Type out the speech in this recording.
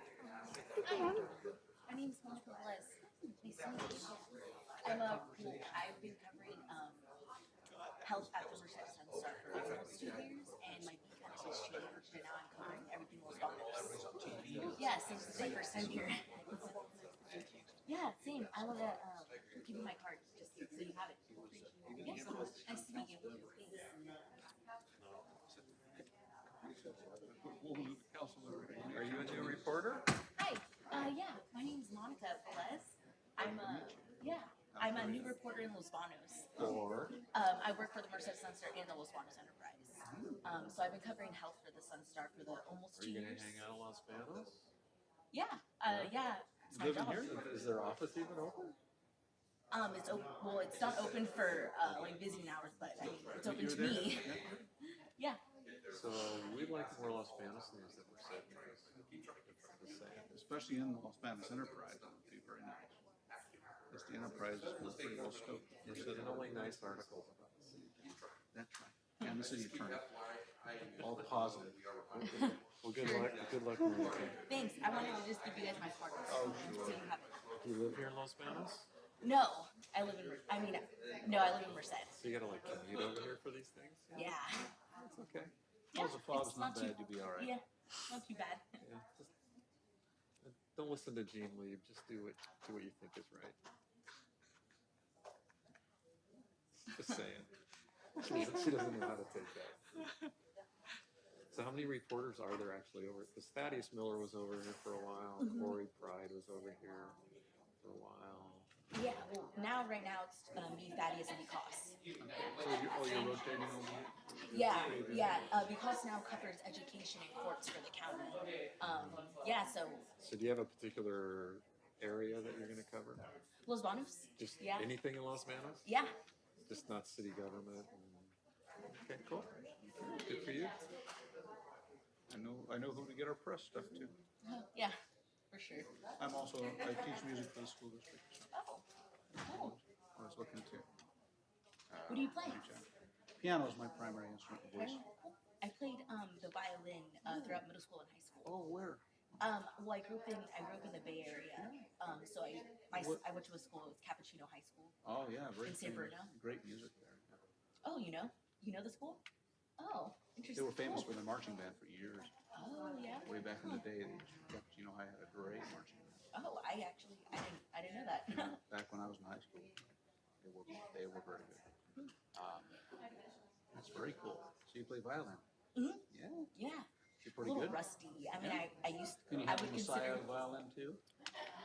was, nice to meet you. I'm a, I've been covering, um, health at the Merced Sun for almost two years, and my beat kind of has changed, and now I'm covering everything with bottles. Yes, this is my first time here. Yeah, same, I wanna, um, give you my card, just so you have it. Yes, nice to meet you, thanks. Are you a new reporter? Hi, uh, yeah, my name's Monica Velez. I'm a, yeah, I'm a new reporter in Los Banos. Or? Um, I work for the Merced Sun Star and the Los Banos Enterprise. Um, so I've been covering health for the Sun Star for the almost Are two you gonna years. hang out in Los Banos? Yeah, uh, yeah, it's my Living job. here? Is their office even open? Um, it's open, well, it's not open for, uh, like visiting hours, but I mean, it's But open to you're me. there. Yeah, So we'd like more Los Banos news that we're setting. It's the same. especially in Los Banos Enterprise, it would be very nice. Because the Enterprise was pretty well scoped. for There's setting up. only nice articles about the city. That's right. And the city attorney. All positive. Well, good luck, good luck. Monica. thanks. I wanted to just give you guys my card. Oh, So you have it. Do you live here in Los Banos? No, I live in, I mean, no, I live in Merced. So you gotta like commute over here for these things? Yeah. It's okay. Yeah, As long as the fog's it's not not too- bad, you'll be all right. Yeah, not too bad. Yeah, just- uh, Don't listen to Gene Lieb, just do what, do what you think is right. Just saying. She doesn't, she doesn't know how to take that. So how many reporters are there actually over, because Thaddeus Miller was over here for a while, Mhm. Corey Pride was over here for a while. Yeah, well, now, right now, it's uh, me, Thaddeus, and Vikas. So you, oh, you're rotating over? Yeah, yeah, uh, Vikas now covers education and courts for the county. Um, yeah, so So do you have a particular area that you're gonna cover? Los Banos, Just Yeah. anything in Los Banos? yeah, Just not city government and, okay, cool. Good for you. I know, I know who to get our press stuff to. yeah, for sure. I'm also, I teach music for the school district, so Oh, cool. I was looking to. What do you play? Piano's my primary instrument of voice. I played um, the violin uh, throughout middle school and high school. Oh, where? Um, well, I grew up in I grew up in the Bay Area, um, so I my, s- I went to a school. It was Cappuccino High School. Oh, yeah, very, In San famous. Bruno? great music there. Oh, you know, you know the school? Oh, They interesting. were famous for Cool. their marching band for years. Oh, yeah. Way back in the day, the Cappuccino High had a great marching band. Oh, I actually, I didn't, I didn't know that. back when I was in high school. They were, they were very good. Um, that's very cool. So you play violin? Mhm. Yeah, yeah, a you're pretty little good. rusty. I mean, I, I used, Can you I have would a Messiah consider violin too?